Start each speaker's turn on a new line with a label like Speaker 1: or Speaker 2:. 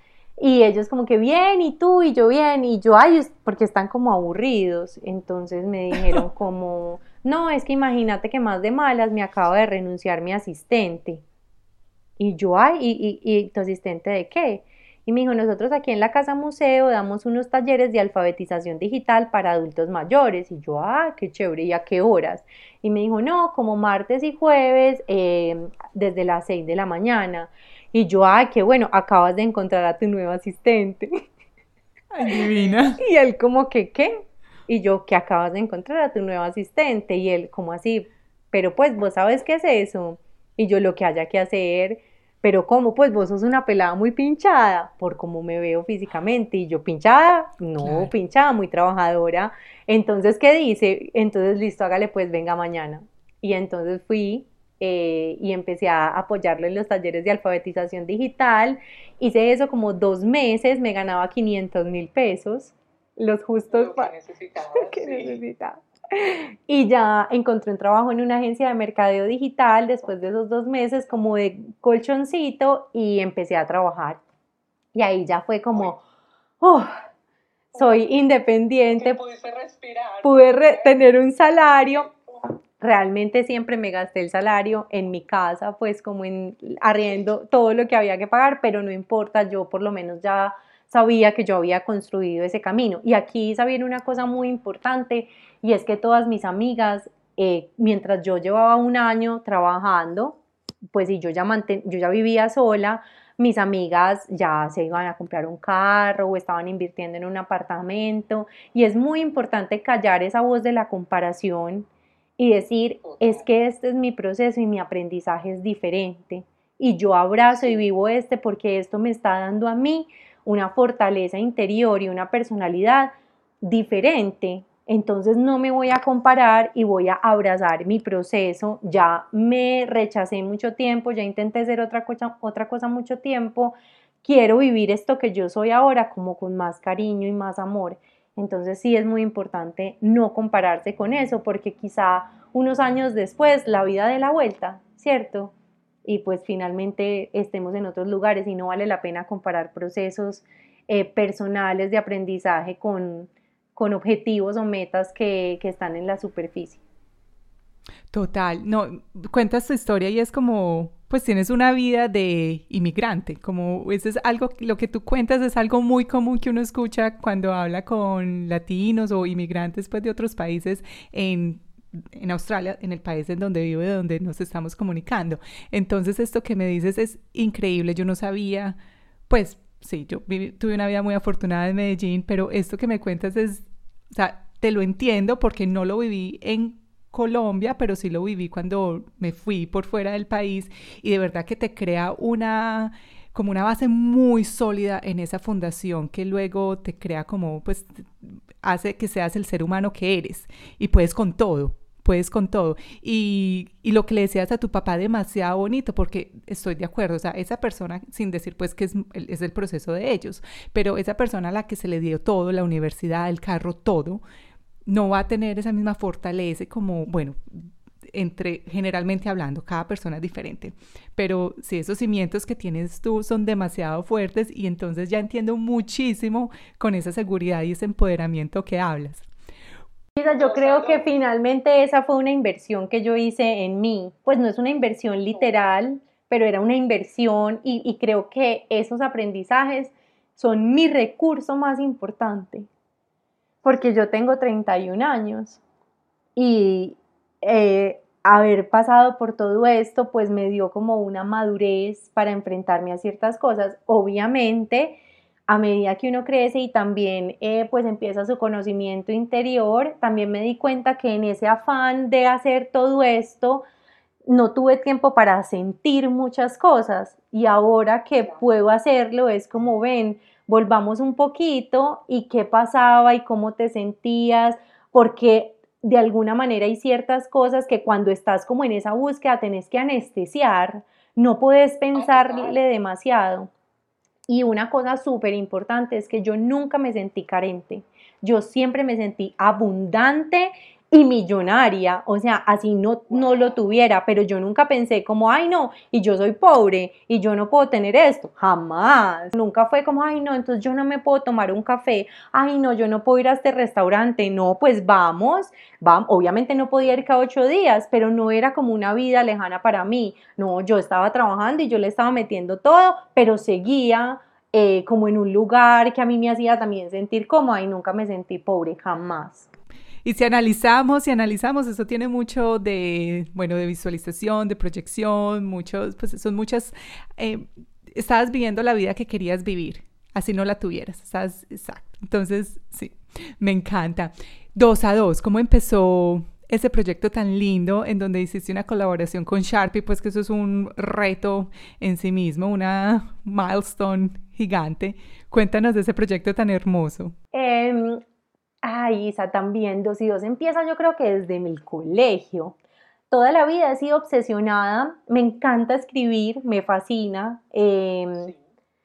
Speaker 1: Y ellos como que bien, y tú, y yo bien, y yo, ay, porque están como aburridos. Entonces me dijeron como, no, es que imagínate que más de malas me acaba de renunciar mi asistente. Y yo, ay, ¿y, y, y tu asistente de qué? Y me dijo, nosotros aquí en la Casa Museo damos unos talleres de alfabetización digital para adultos mayores. Y yo, ah, qué chévere, ¿y a qué horas? Y me dijo, no, como martes y jueves, em, desde las 6 de la mañana. Y yo, ay, qué bueno, acabas de encontrar a tu nuevo asistente.
Speaker 2: Ay, divina.
Speaker 1: Y él como que, ¿qué? Y yo, que acabas de encontrar a tu nuevo asistente. Y él, como así, pero pues vos sabes qué es eso. Y yo, lo que haya que hacer pero ¿cómo? Pues vos sos una pelada muy pinchada por cómo me veo físicamente y yo pinchada, no, pinchada, muy trabajadora. Entonces, ¿qué dice? Entonces, listo, hágale pues, venga mañana. Y entonces fui eh, y empecé a apoyarlo en los talleres de alfabetización digital. Hice eso como dos meses, me ganaba 500 mil pesos, los justos
Speaker 3: para... que necesitaba.
Speaker 1: Y ya encontré un trabajo en una agencia de mercadeo digital después de esos dos meses como de colchoncito y empecé a trabajar. Y ahí ya fue como, oh, soy independiente.
Speaker 3: respirar.
Speaker 1: Pude tener un salario. Realmente siempre me gasté el salario en mi casa, pues como en arriendo todo lo que había que pagar, pero no importa, yo por lo menos ya sabía que yo había construido ese camino. Y aquí sabía una cosa muy importante y es que todas mis amigas, eh, mientras yo llevaba un año trabajando, pues y yo ya, yo ya vivía sola, mis amigas ya se iban a comprar un carro o estaban invirtiendo en un apartamento. Y es muy importante callar esa voz de la comparación y decir, es que este es mi proceso y mi aprendizaje es diferente. Y yo abrazo y vivo este porque esto me está dando a mí una fortaleza interior y una personalidad diferente. Entonces no me voy a comparar y voy a abrazar mi proceso. Ya me rechacé mucho tiempo, ya intenté hacer otra cosa, otra cosa mucho tiempo. Quiero vivir esto que yo soy ahora como con más cariño y más amor. Entonces sí es muy importante no compararse con eso porque quizá unos años después la vida de la vuelta, ¿cierto? y pues finalmente estemos en otros lugares y no vale la pena comparar procesos eh, personales de aprendizaje con, con objetivos o metas que, están en la superficie.
Speaker 2: Total, no, cuentas tu historia y es como, pues tienes una vida de inmigrante, como eso es algo, lo que tú cuentas es algo muy común que uno escucha cuando habla con latinos o inmigrantes pues de otros países en en Australia, en el país en donde vivo, de donde nos estamos comunicando. Entonces, esto que me dices es increíble. Yo no sabía, pues sí, yo tuve una vida muy afortunada en Medellín, pero esto que me cuentas es, o sea, te lo entiendo porque no lo viví en Colombia, pero sí lo viví cuando me fui por fuera del país y de verdad que te crea una como una base muy sólida en esa fundación que luego te crea como, pues, hace que seas el ser humano que eres y puedes con todo, puedes con todo. Y, y, lo que le decías a tu papá demasiado bonito, porque estoy de acuerdo, o sea, esa persona, sin decir pues que es, es el proceso de ellos, pero esa persona a la que se le dio todo, la universidad, el carro, todo, no va a tener esa misma fortaleza como, bueno, entre generalmente hablando, cada persona es diferente, pero si esos cimientos que tienes tú son demasiado fuertes y entonces ya entiendo muchísimo con esa seguridad y ese empoderamiento que hablas.
Speaker 1: Yo creo que finalmente esa fue una inversión que yo hice en mí, pues no es una inversión literal, pero era una inversión y, y creo que esos aprendizajes son mi recurso más importante, porque yo tengo 31 años y eh, haber pasado por todo esto, pues me dio como una madurez para enfrentarme a ciertas cosas. Obviamente, a medida que uno crece y también eh, pues empieza su conocimiento interior, también me di cuenta que en ese afán de hacer todo esto, no tuve tiempo para sentir muchas cosas. Y ahora que puedo hacerlo es como ven, volvamos un poquito y qué pasaba y cómo te sentías, porque de alguna manera hay ciertas cosas que cuando estás como en esa búsqueda tenés que anestesiar, no puedes pensarle demasiado. Y una cosa súper importante es que yo nunca me sentí carente. Yo siempre me sentí abundante y millonaria, o sea, así no, no lo tuviera, pero yo nunca pensé como, ay no, y yo soy pobre y yo no puedo tener esto, jamás, nunca fue como, ay no, entonces yo no me puedo tomar un café, ay no, yo no puedo ir a este restaurante, no, pues vamos, vamos, obviamente no podía ir cada ocho días, pero no era como una vida lejana para mí, no, yo estaba trabajando y yo le estaba metiendo todo, pero seguía eh, como en un lugar que a mí me hacía también sentir cómoda y nunca me sentí pobre, jamás.
Speaker 2: Y si analizamos y analizamos, eso tiene mucho de, bueno, de visualización, de proyección, muchos, pues son muchas, eh, estabas viviendo la vida que querías vivir, así no la tuvieras, estás, exacto. Entonces, sí, me encanta. Dos a dos, ¿cómo empezó ese proyecto tan lindo en donde hiciste una colaboración con Sharpie, pues que eso es un reto en sí mismo, una milestone gigante. Cuéntanos de ese proyecto tan hermoso.
Speaker 1: Eh, Ay, Isa, también dos y dos empieza yo creo que desde mi colegio. Toda la vida he sido obsesionada, me encanta escribir, me fascina. Em,